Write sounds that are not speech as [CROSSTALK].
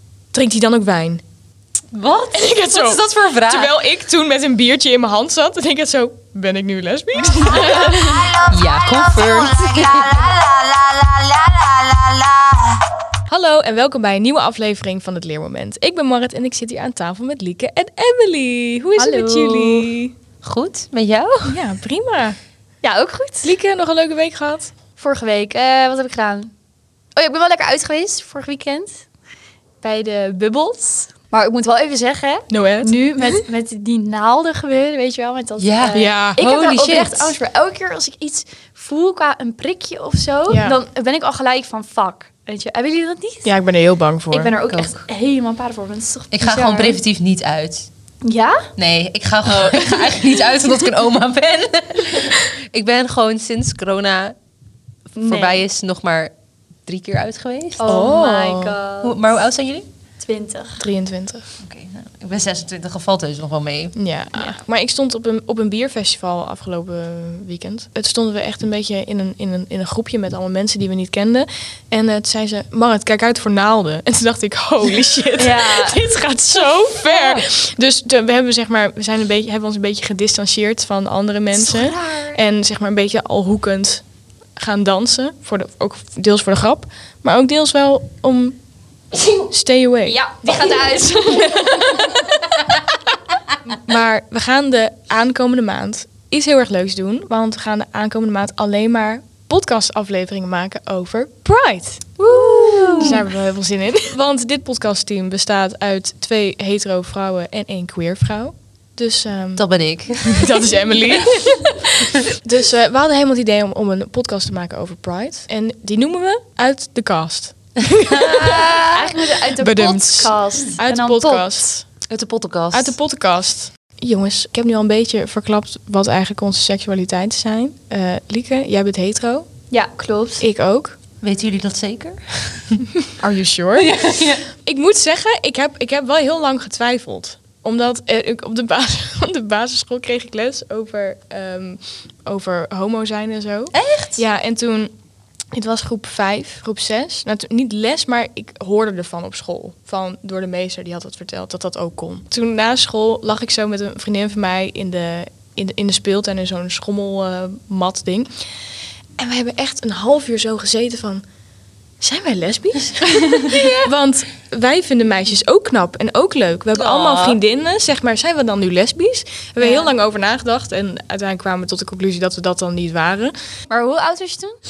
drinkt hij dan ook wijn? Wat? En ik had zo- Wat is dat voor een vraag? Terwijl ik toen met een biertje in mijn hand zat. En ik had zo, ben ik nu [LAUGHS] lesbisch? [LAUGHS] Ja, [LAUGHS] confirmed. Hallo en welkom bij een nieuwe aflevering van het Leermoment. Ik ben Marit en ik zit hier aan tafel met Lieke en Emily. Hoe is het Hallo. met jullie? Goed, met jou? Ja, prima. Ja, ook goed. Lieke, nog een leuke week gehad? Vorige week, eh, wat heb ik gedaan? Oh ja, ik ben wel lekker uit geweest vorig weekend. Bij de bubbels. Maar ik moet wel even zeggen, Noël? [LAUGHS] nu met, met die naalden gebeuren, weet je wel. Met dat, Ja. eh, Ja. Ik heb Holy daar ook shit. echt angst voor. Elke keer als ik iets voel qua een prikje of zo, Ja. dan ben ik al gelijk van fuck. Weet je, hebben jullie dat niet? Ja, ik ben er heel bang voor. ik ben er ook Ik echt helemaal paard voor. want het is toch Ik ga bizar. gewoon preventief niet uit. Ja? Nee, ik ga gewoon [LAUGHS] ik ga eigenlijk niet uit omdat ik een oma ben. [LAUGHS] ik ben gewoon sinds corona Nee. voorbij is nog maar drie keer uit geweest. Oh, Oh. my god. Hoe- maar hoe oud zijn jullie? 20. 23. Oké, nou, ik ben 26, geval dus nog wel mee. Ja. Maar ik stond op een, op een bierfestival afgelopen weekend. Het stonden we echt een beetje in een, in een, in een groepje met allemaal mensen die we niet kenden. En het zei ze, Marit, kijk uit voor naalden. [LAUGHS] En toen dacht ik, [LAUGHS] holy shit, Ja. [LAUGHS] dit gaat zo ver. Dus te- we hebben zeg maar, we zijn een beetje, hebben ons een beetje gedistanceerd van andere mensen. En zeg maar een beetje al hoekend gaan dansen. Voor de, ook deels voor de grap. Maar ook deels wel [LAUGHS] om stay away. Ja, die gaat uit. Maar we gaan de aankomende maand iets heel erg leuks doen. Want we gaan de aankomende maand alleen maar podcastafleveringen maken over Pride. Dus daar hebben we heel veel zin in. [LAUGHS] Want dit podcastteam bestaat uit twee hetero vrouwen en één queer vrouw. Dus ehm, Dat ben ik. [LAUGHS] dat is [LAUGHS] Emily. dus eh, we hadden helemaal het idee om, om een podcast te maken over Pride. En die noemen we Uit de Cast. Ah. Eigenlijk moeten we uit de Bedoemd. podcast. En Uit de dan podcast. Uit de podcast. Uit de podcast. Jongens, ik heb nu al een beetje verklapt wat eigenlijk onze seksualiteiten zijn. Eh, Lieke, jij bent hetero. pot. Ja, klopt. Ik ook. Weten jullie dat zeker? Are you sure? [LAUGHS] Ik moet zeggen, ik heb, ik heb wel heel lang getwijfeld. Omdat eh, ik op de, bas- [LAUGHS] op de basisschool kreeg ik les over, ehm, over homo zijn en zo. Echt? Ja, en toen, het was groep 5, groep 6. Nou, toen- niet les, maar ik hoorde ervan op school. Van, door de meester, die had dat verteld, dat dat ook kon. Toen na school lag ik zo met een vriendin van mij in de, in de, in de speeltuin in zo'n schommelmat ding. En we hebben echt een half uur zo gezeten van... Zijn wij lesbisch? [LAUGHS] Want wij vinden meisjes ook knap en ook leuk. We hebben Oh. allemaal vriendinnen. Zeg maar, zijn we dan nu lesbisch? We hebben Ja. heel lang over nagedacht. En uiteindelijk kwamen we tot de conclusie dat we dat dan niet waren. Maar hoe oud was je toen?